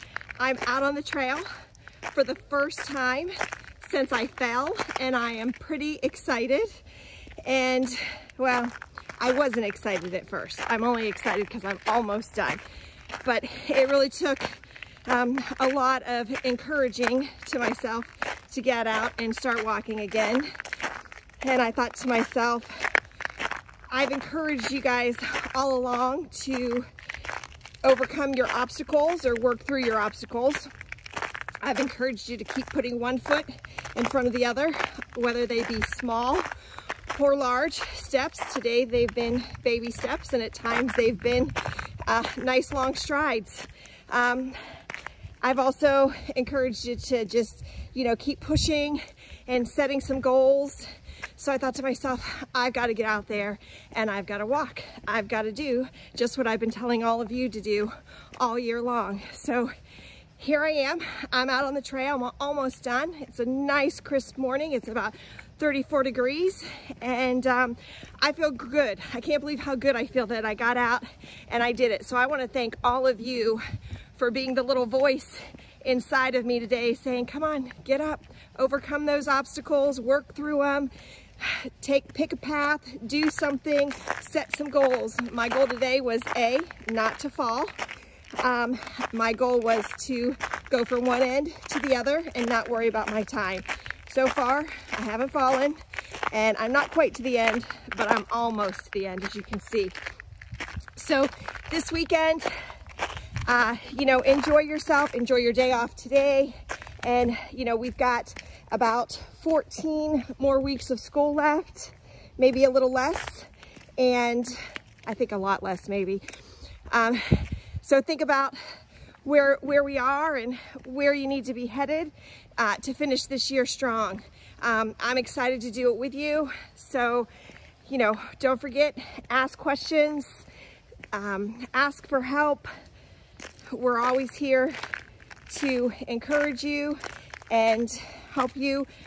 I'm out on the trail for the first time since I fell and I am pretty excited. And well I wasn't excited at first. I'm only excited because I'm almost done. But it really took um, a lot of encouraging to myself to get out and start walking again. And I thought to myself I've encouraged you guys all along to overcome your obstacles or work through your obstacles. I've encouraged you to keep putting one foot in front of the other, whether they be small or large steps. Today they've been baby steps and at times they've been uh, nice long strides. Um, I've also encouraged you to just, you know, keep pushing and setting some goals so I thought to myself, I've got to get out there and I've got to walk. I've got to do just what I've been telling all of you to do all year long. So here I am. I'm out on the trail. I'm almost done. It's a nice crisp morning. It's about 34 degrees and um, I feel good. I can't believe how good I feel that I got out and I did it. So I want to thank all of you for being the little voice inside of me today saying, come on, get up, overcome those obstacles, work through them, take pick a path do something set some goals. My goal today was a not to fall. Um, my goal was to go from one end to the other and not worry about my time. So far I haven't fallen and I'm not quite to the end but I'm almost to the end as you can see. So this weekend uh, you know enjoy yourself enjoy your day off today and you know we've got about 14 more weeks of school left, maybe a little less, and I think a lot less maybe. Um, so think about where, where we are and where you need to be headed uh, to finish this year strong. Um, I'm excited to do it with you. So, you know, don't forget, ask questions, um, ask for help. We're always here to encourage you and help you